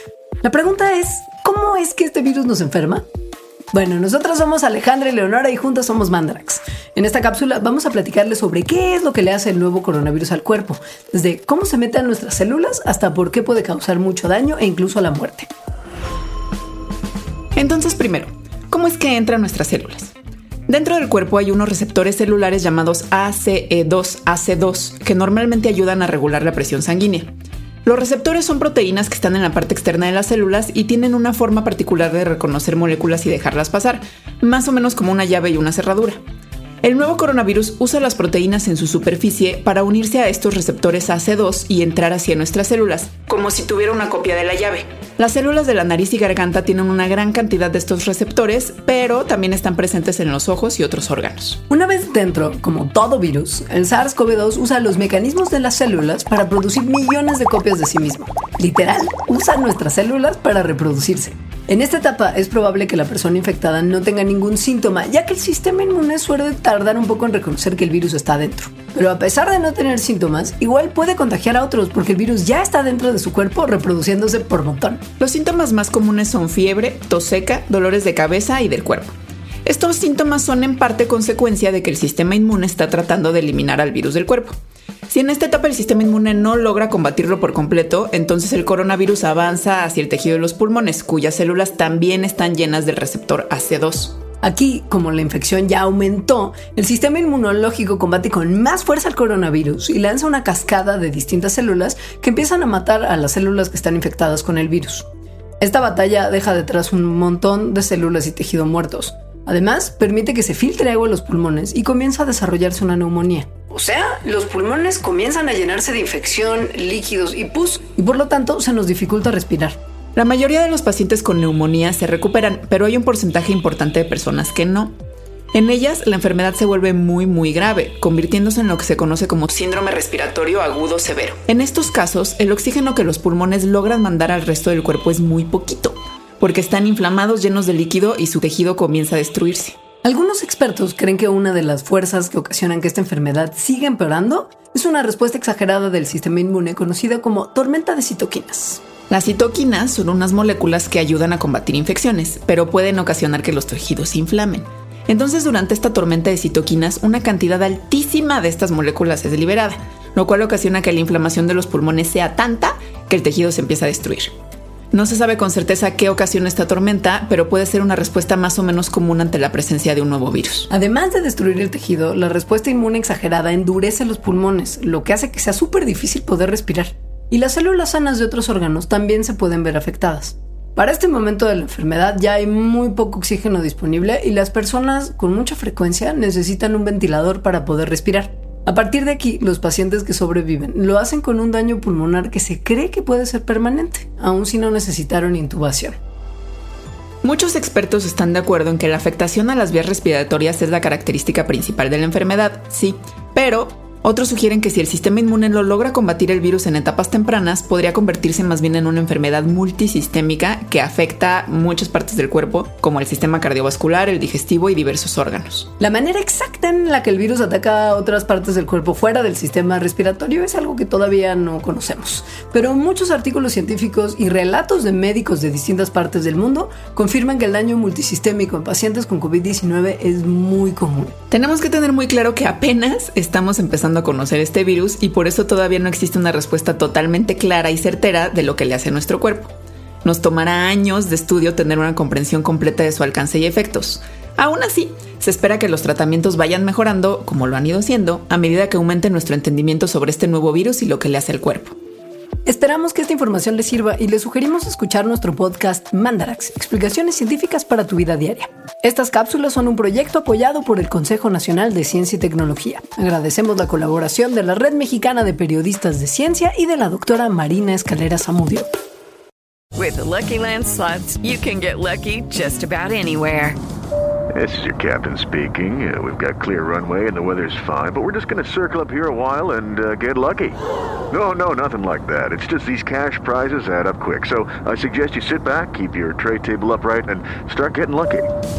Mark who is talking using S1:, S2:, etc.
S1: La pregunta es, ¿cómo es que este virus nos enferma? Bueno, nosotras somos Alejandra y Leonora y juntas somos Mandarax. En esta cápsula vamos a platicarles sobre qué es lo que le hace el nuevo coronavirus al cuerpo, desde cómo se mete a nuestras células hasta por qué puede causar mucho daño e incluso la muerte.
S2: Entonces, primero, ¿cómo es que entra a nuestras células? Dentro del cuerpo hay unos receptores celulares llamados ACE2, AC2, que normalmente ayudan a regular la presión sanguínea. Los receptores son proteínas que están en la parte externa de las células y tienen una forma particular de reconocer moléculas y dejarlas pasar, más o menos como una llave y una cerradura. El nuevo coronavirus usa las proteínas en su superficie para unirse a estos receptores AC2 y entrar hacia nuestras células, como si tuviera una copia de la llave. Las células de la nariz y garganta tienen una gran cantidad de estos receptores, pero también están presentes en los ojos y otros órganos.
S1: Una vez dentro, como todo virus, el SARS-CoV-2 usa los mecanismos de las células para producir millones de copias de sí mismo. Literal, usa nuestras células para reproducirse. En esta etapa es probable que la persona infectada no tenga ningún síntoma, ya que el sistema inmune suele tardar un poco en reconocer que el virus está dentro. Pero a pesar de no tener síntomas, igual puede contagiar a otros porque el virus ya está dentro de su cuerpo reproduciéndose por montón.
S2: Los síntomas más comunes son fiebre, tos seca, dolores de cabeza y del cuerpo. Estos síntomas son en parte consecuencia de que el sistema inmune está tratando de eliminar al virus del cuerpo. Si en esta etapa el sistema inmune no logra combatirlo por completo, entonces el coronavirus avanza hacia el tejido de los pulmones, cuyas células también están llenas del receptor AC2.
S1: Aquí, como la infección ya aumentó, el sistema inmunológico combate con más fuerza al coronavirus y lanza una cascada de distintas células que empiezan a matar a las células que están infectadas con el virus. Esta batalla deja detrás un montón de células y tejido muertos. Además, permite que se filtre agua a los pulmones y comienza a desarrollarse una neumonía. O sea, los pulmones comienzan a llenarse de infección, líquidos y pus, y por lo tanto se nos dificulta respirar.
S2: La mayoría de los pacientes con neumonía se recuperan, pero hay un porcentaje importante de personas que no. En ellas, la enfermedad se vuelve muy muy grave, convirtiéndose en lo que se conoce como síndrome respiratorio agudo severo. En estos casos, el oxígeno que los pulmones logran mandar al resto del cuerpo es muy poquito, porque están inflamados llenos de líquido y su tejido comienza a destruirse.
S1: Algunos expertos creen que una de las fuerzas que ocasionan que esta enfermedad siga empeorando es una respuesta exagerada del sistema inmune conocida como tormenta de citoquinas.
S2: Las citoquinas son unas moléculas que ayudan a combatir infecciones, pero pueden ocasionar que los tejidos se inflamen. Entonces, durante esta tormenta de citoquinas, una cantidad altísima de estas moléculas es liberada, lo cual ocasiona que la inflamación de los pulmones sea tanta que el tejido se empieza a destruir. No se sabe con certeza qué ocasiona esta tormenta, pero puede ser una respuesta más o menos común ante la presencia de un nuevo virus.
S1: Además de destruir el tejido, la respuesta inmune exagerada endurece los pulmones, lo que hace que sea súper difícil poder respirar. Y las células sanas de otros órganos también se pueden ver afectadas. Para este momento de la enfermedad ya hay muy poco oxígeno disponible y las personas con mucha frecuencia necesitan un ventilador para poder respirar. A partir de aquí, los pacientes que sobreviven lo hacen con un daño pulmonar que se cree que puede ser permanente, aun si no necesitaron intubación.
S2: Muchos expertos están de acuerdo en que la afectación a las vías respiratorias es la característica principal de la enfermedad, sí, pero otros sugieren que si el sistema inmune lo logra combatir el virus en etapas tempranas, podría convertirse más bien en una enfermedad multisistémica que afecta muchas partes del cuerpo, como el sistema cardiovascular, el digestivo y diversos órganos.
S1: La manera exacta en la que el virus ataca otras partes del cuerpo fuera del sistema respiratorio es algo que todavía no conocemos, pero muchos artículos científicos y relatos de médicos de distintas partes del mundo confirman que el daño multisistémico en pacientes con COVID-19 es muy común.
S2: Tenemos que tener muy claro que apenas estamos empezando a conocer este virus y por eso todavía no existe una respuesta totalmente clara y certera de lo que le hace a nuestro cuerpo. Nos tomará años de estudio tener una comprensión completa de su alcance y efectos. Aún así, se espera que los tratamientos vayan mejorando, como lo han ido haciendo, a medida que aumente nuestro entendimiento sobre este nuevo virus y lo que le hace al cuerpo.
S1: Esperamos que esta información les sirva y les sugerimos escuchar nuestro podcast Mandarax, explicaciones científicas para tu vida diaria. Estas cápsulas son un proyecto apoyado por el Consejo Nacional de Ciencia y Tecnología. Agradecemos la colaboración de la Red Mexicana de Periodistas de Ciencia y de la doctora Marina Escalera Zamudio.
S3: With Lucky Land slots, you can get lucky just about anywhere.
S4: This is your captain speaking. Uh, we've got clear runway and the weather's fine, but we're just going to circle up here a while and uh, get lucky. No, no, nothing like that. It's just these cash prizes add up quick. So I suggest you sit back, keep your tray table upright, and start getting lucky.